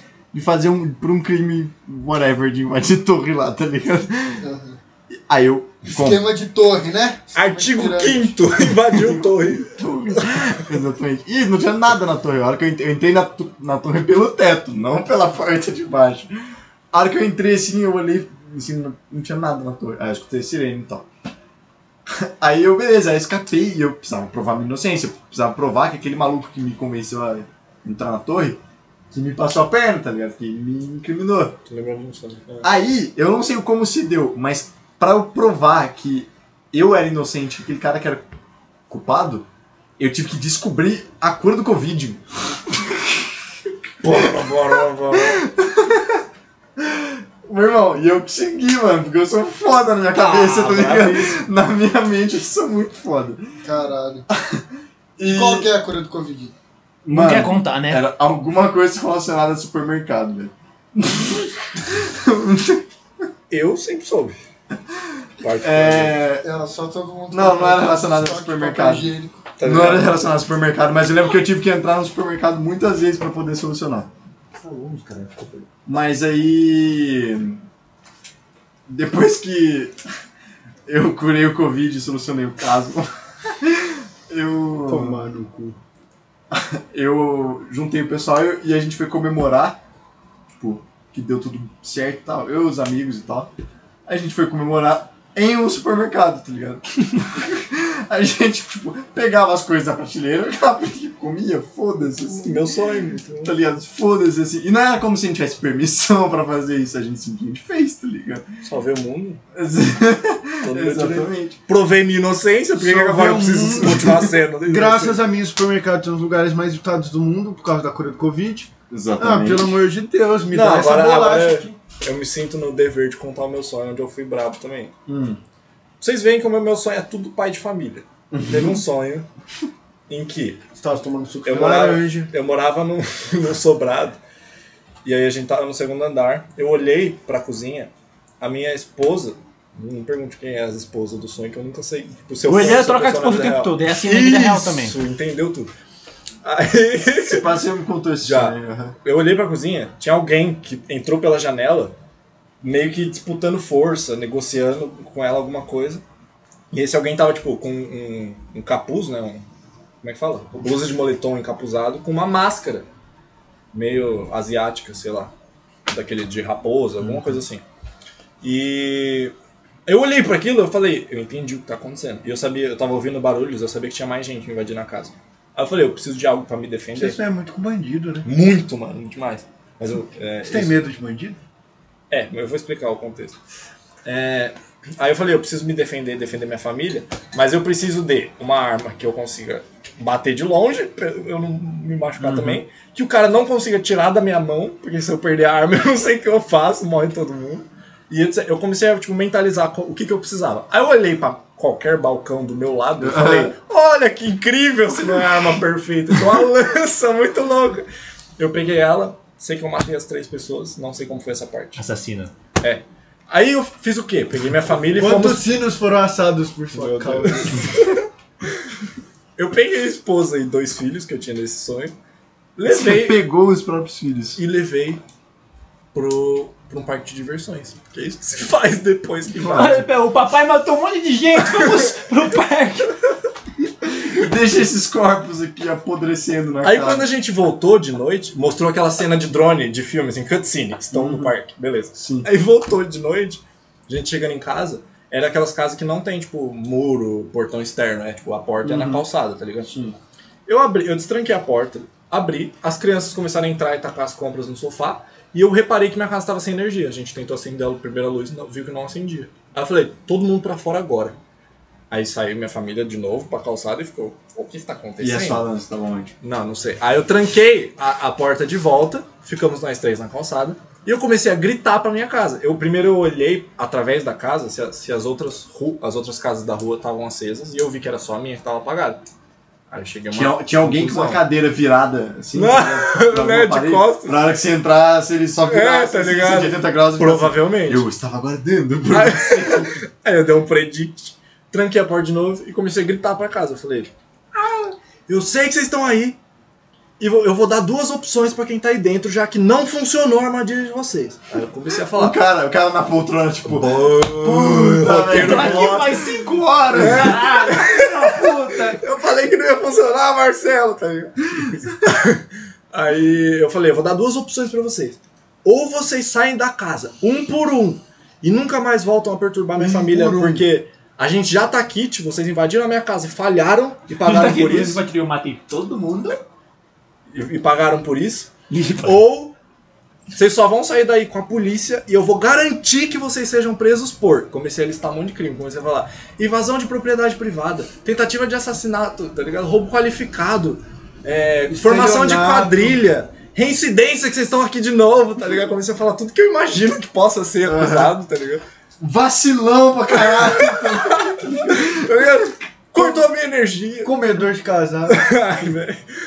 de fazer um, por um crime, whatever, de invadir torre lá, tá ligado? Aí eu, com, Esquema de torre, né? é Artigo Esquema de 5 invadiu torre. exatamente, e não tinha nada na torre, a hora que eu entrei, eu entrei na, to- na torre pelo teto, não pela parte de baixo. A hora que eu entrei, assim, eu olhei, assim, não, não tinha nada na torre, aí eu escutei sirene e tal. Aí eu, beleza, aí eu escapei e eu precisava provar minha inocência, eu precisava provar que aquele maluco que me convenceu a entrar na torre, que me passou a perna, tá ligado? Que me incriminou. Tô lembrando de um sonho. É. Aí, eu não sei como se deu, mas pra eu provar que eu era inocente, que aquele cara que era culpado, eu tive que descobrir a cura do Covid. Bora, bora, bora. Meu irmão, e eu consegui, mano, porque eu sou foda na minha cabeça, tá ligado? Na minha mente eu sou muito foda. Caralho. E, Qual que é a cura do Covid? Não mano, quer contar, é né? era alguma coisa relacionada a supermercado, velho. Eu sempre soube. Particularmente. É, Era só todo mundo. Não, não era comprando relacionado a estoque de supermercado. papel higiênico. Tá não era ligado? relacionado ao supermercado, mas eu lembro que eu tive que entrar no supermercado muitas vezes pra poder solucionar. Mas aí. Depois que eu curei o Covid e solucionei o caso, eu. Tomar no cu. eu juntei o pessoal e- e a gente foi comemorar, tipo, que deu tudo certo e tal, eu, os amigos e tal. A gente foi comemorar em um supermercado, tá ligado? a gente, tipo, pegava as coisas da prateleira, olhava e comia, foda-se, assim, Meu sonho. tá ligado? Foda-se, assim. E não era como se a gente tivesse permissão pra fazer isso, a gente simplesmente fez, tá ligado? Salvei o mundo. Todo meu direito. Exatamente. Provei minha inocência, porque Salvei agora eu o um preciso mundo. continuar sendo. Graças a mim, os supermercados são os lugares mais visitados do mundo por causa da cura do Covid. Ah, Exatamente. pelo amor de Deus, me Não, dá essa agora- bolacha agora- aqui. Eu me sinto no dever de contar o meu sonho, onde eu fui brabo também. Hum. Vocês veem que o meu- meu sonho é tudo pai de família. Uhum. Teve um sonho em que Você tava tomando suco Eu de morava- laranja. eu morava num, num sobrado e aí a gente tava no segundo andar. Eu olhei pra cozinha, a minha esposa, não pergunte quem é as esposas do sonho, que eu nunca sei. Tipo, se eu O conheço Elias a troca de pessoa na esposa o vida tempo real. todo, é assim na vida real Isso, também. entendeu tudo. Aí Você passou e me contou esse Já. sonho, aham. eu olhei pra cozinha, tinha alguém que entrou pela janela, meio que disputando força, negociando com ela alguma coisa. E esse alguém tava, tipo, com um, um capuz, né? um- como é que fala? Uma Blusa de moletom encapuzado com uma máscara. Meio asiática, sei lá. Daquele de raposa, alguma coisa assim. E eu olhei pra aquilo eu falei, eu entendi o que tá acontecendo. E eu sabia, eu tava ouvindo barulhos, eu sabia que tinha mais gente invadindo a casa. Aí eu falei, eu preciso de algo pra me defender. Você sonha é muito com bandido, né? Muito, mano, demais. Mas eu. É, Você tem isso- medo de bandido? é, mas eu vou explicar o contexto. É, aí eu falei, eu preciso me defender, defender minha família, mas eu preciso de uma arma que eu consiga tipo, bater de longe, pra eu não me machucar também, que o cara não consiga tirar da minha mão, porque se eu perder a arma eu não sei o que eu faço, morre todo mundo. E etc. eu comecei a tipo, mentalizar co- o que, que eu precisava. Aí eu olhei pra qualquer balcão do meu lado e falei, olha que incrível se não é a arma perfeita. Então uma lança muito louca. Eu peguei ela, sei que eu matei as três pessoas, não sei como foi essa parte. Assassina. É. Aí eu fiz o quê? Peguei minha família e Quantos fomos. sinos foram assados por sua Meu causa? Eu peguei a esposa e dois filhos que eu tinha nesse sonho. Você Levei pegou os próprios filhos. e levei pro, pra um parque de diversões. Porque é isso que se faz depois que vai. Olha, pera, o papai matou um monte de gente, vamos pro parque. Deixa esses corpos aqui apodrecendo na Aí casa. quando a gente voltou de noite, mostrou aquela cena de drone de filme, assim, cutscene, que estão no parque, beleza. Uhum. Sim. Aí voltou de noite, a gente chegando em casa, era aquelas casas que não tem, tipo, muro, portão externo, é tipo, a porta é na calçada, tá ligado? Uhum. Sim. Eu abri, eu destranquei a porta, abri, as crianças começaram a entrar e tacar as compras no sofá, e eu reparei que minha casa estava sem energia. A gente tentou acender a primeira luz, não, viu que não acendia. Aí eu falei, todo mundo pra fora agora. Aí saiu minha família de novo pra calçada e ficou, o que está E acontecendo? a sua lança tava onde? Não, não sei. Aí eu tranquei a, a porta de volta, ficamos nós três na calçada, e eu comecei a gritar pra minha casa. Eu primeiro eu olhei através da casa se, a- se as, outras ru, as outras casas da rua estavam acesas, e eu vi que era só a minha que tava apagada. Aí eu cheguei a uma Tinha, tinha alguém com uma conclusão. cadeira virada, assim, Não, pra- pra né, de parede. costas. Pra hora que você entrar, se ele só É, virasse, tá assim, ligado? 180 graus, assim. Provavelmente. eu estava aguardando. por Aí- Aí eu dei um predict, tranquei a porta de novo e comecei a gritar pra casa. Eu falei, ah, eu sei que vocês estão aí. E vou- eu vou dar duas opções pra quem tá aí dentro, já que não funcionou a armadilha de vocês. Aí eu comecei a O falar. cara, o cara na poltrona, tipo, Puta, velho, velho. tá aqui faz 5 horas. É. Eu falei que não ia funcionar, Marcelo, tá ligado? Aí eu falei, eu vou dar duas opções pra vocês. Ou vocês saem da casa, um por um, e nunca mais voltam a perturbar minha família, por um. porque a gente já tá kit, vocês invadiram a minha casa e falharam e Tá pagaram por isso. Eu matei todo mundo. E, e pagaram por isso. Ou vocês só vão sair daí com a polícia e eu vou garantir que vocês sejam presos por. Comecei a listar um monte de crime, comecei a falar. Invasão de propriedade privada, tentativa de assassinato, tá ligado? Roubo qualificado, é, formação de Estelionato. quadrilha, reincidência que vocês estão aqui de novo, tá ligado? Comecei a falar tudo que eu imagino que possa ser acusado, tá ligado? Vacilão pra caralho. Tá ligado? Cortou a minha energia. Comedor de casal. Ai, velho.